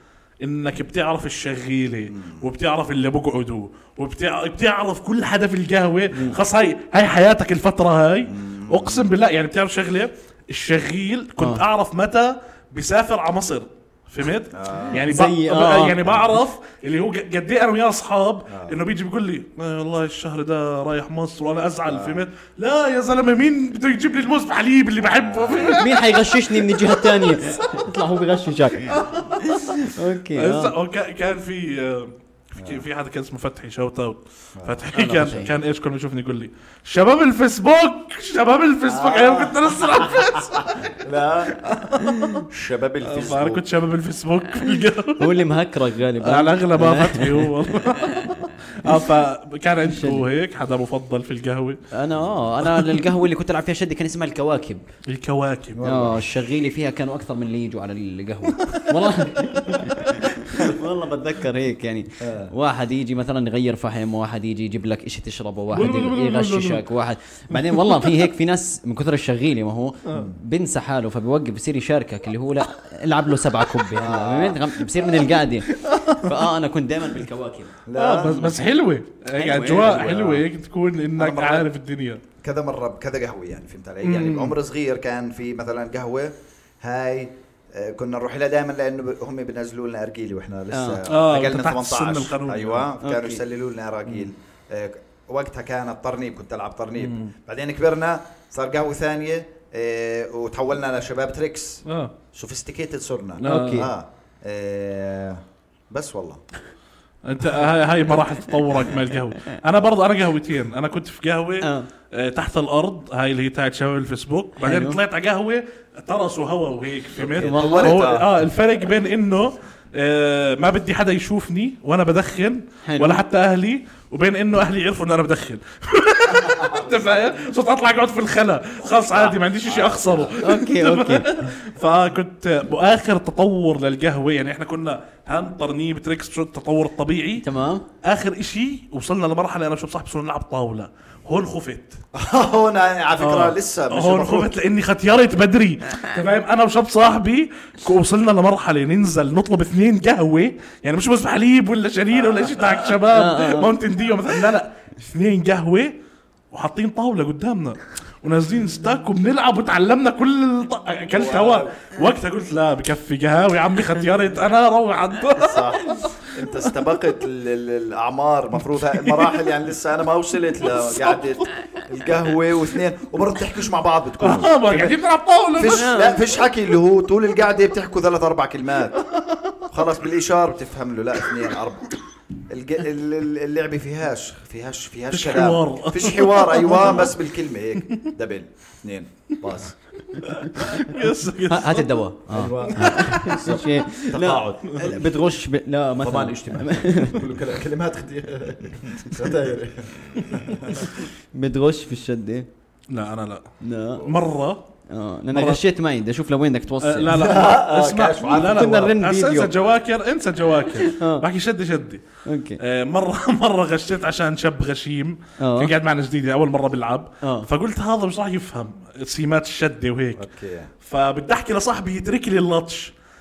انك بتعرف الشغيله وبتعرف اللي بقعدوا وبتعرف كل حدا في القهوه خلاص هاي هاي حياتك الفتره هاي اقسم بالله يعني بتعرف شغله الشغيل كنت آه. اعرف متى بيسافر على مصر فهمت؟ يعني بع- زي- آه. يعني بعرف اللي هو ج- قد ايه انا وياه اصحاب انه بيجي بيقول لي "آه والله الشهر ده رايح مصر وانا ازعل فهمت؟ لا يا زلمه مين بده يجيب لي الموز بحليب اللي بحبه فهمت؟ مين حيغششني من الجهه الثانيه يطلع هو بغششك اوكي هسا آه. هو كا- كان في آه، في في حدا كان اسمه فتحي شوت آه. اوت فتحي كان كان ايش كان يشوفني يقول لي شباب الفيسبوك شباب الفيسبوك آه. ايام كنت لسه على الفيسبوك لا شباب الفيسبوك فانا كنت شباب الفيسبوك بالقهوة. آه، هو اللي مهكرك غالبا على الاغلب آه، فتحي هو اه فكان عنده هيك حدا مفضل في القهوه انا اه انا القهوه اللي كنت العب فيها شدي كان اسمها الكواكب الكواكب اه الشغيلة فيها كانوا اكثر من اللي يجوا على القهوه والله والله بتذكر هيك يعني واحد يجي مثلا يغير فحم واحد يجي يجيب لك شيء تشربه واحد يغششك واحد بعدين والله في هيك في ناس من كثر الشغيلة ما هو بنسى حاله فبيوقف بصير يشاركك اللي هو لا العب له سبعة كوب هلا فهمت؟ بصير من القعده فاه انا كنت دائما بالكواكب اه بس بس حلوه هيك حلوة، اجواء حلوة. حلوه هيك تكون انك مرة- عارف الدنيا كذا مره بكذا قهوه يعني فهمت علي؟ يعني بعمر صغير كان في مثلا قهوه هاي آه، كنا نروح لها دائما لانه ب- هم بينزلوا لنا ارجيله واحنا لسه آه، آه. اقلنا أنت تحت آه، السن 18 القانوني. ايوه أوكي. كانوا يسللوا لنا اراجيل آه، وقتها كانت طرنيب كنت العب طرنيب بعدين كبرنا صار قهوه ثانيه آه، وتحولنا لشباب تريكس اه سوفيستيكيتد صرنا آه. اوكي آه. آه. بس والله انت هاي هاي مراحل تطورك مع القهوه انا برضه انا قهوتين انا كنت في قهوه آه. آه، تحت الارض هاي اللي هي تاعت شباب الفيسبوك بعدين حلو. إيه، طلعت على قهوه ترسوا هوا وهيك فهمت والله. هو- طورت، اه الفرق بين انه آه، ما بدي حدا يشوفني وانا بدخن حلو. ولا حتى اهلي وبين انه اهلي يعرفوا ان انا بدخن انت فاهم؟ صرت اطلع اقعد في الخلا خلص عادي ما عنديش شيء اخسره اوكي اوكي فكنت واخر تطور للقهوه يعني احنا كنا هم ترنيب تريكس شو التطور الطبيعي تمام اخر اشي وصلنا لمرحله انا وشب صاحبي صرنا نلعب طاوله هون خفت هون على فكره لسه مش آه. هون المفروض. خفت لاني ختيرت بدري أنت فاهم انا وشاب صاحبي ك- وصلنا لمرحله ننزل نطلب اثنين قهوه يعني مش بس حليب ولا شنينه ولا شيء تاعك آه، شباب آه. ماونتن ديو مثلا لا لا اثنين قهوه وحاطين طاوله قدامنا ونازلين ستاك وبنلعب وتعلمنا كل الط... اكلت هوا وقتها قلت لا بكفي قهاوي عمي ختيرت انا روح عند صح انت استبقت ال- ال- الاعمار المفروض هاي المراحل يعني لسه انا ما وصلت لقعده القهوه واثنين وبرضه بتحكيش مع بعض بتكون آه، قاعدين نلعب طاوله فيش لا فيش حكي اللي هو طول القعده بتحكوا ثلاث اربع كلمات خلص بالاشاره بتفهم له لا اثنين اربع الج- ال- ال- اللعبه فيهاش فيهاش فيهاش فيش كلام حوار. فيش حوار ايوه بس بالكلمه هيك دبل اثنين باص يس- يس. ه- هات الدواء آه. شيء تقاعد. لا بتغش ب... لا مثلا طبعا اجتماعي كله كلام- كلمات خدي- ستاير بتغش في إيه؟ الشده لا انا لا لا مره اه لان غشيت معي بدي اشوف لوين بدك توصل آه، لا لا آه، اسمع كاشف عنه. لا لا كنا نرن أس- فيديو. انسى جواكر انسى جواكر آه. بحكي شدي شدي اوكي آه، مرة مرة غشيت عشان شاب غشيم آه. كان قاعد معنا جديد أول مرة بيلعب آه. فقلت هذا مش راح يفهم سمات الشدة وهيك اوكي فبدي أحكي لصاحبي يترك لي اللطش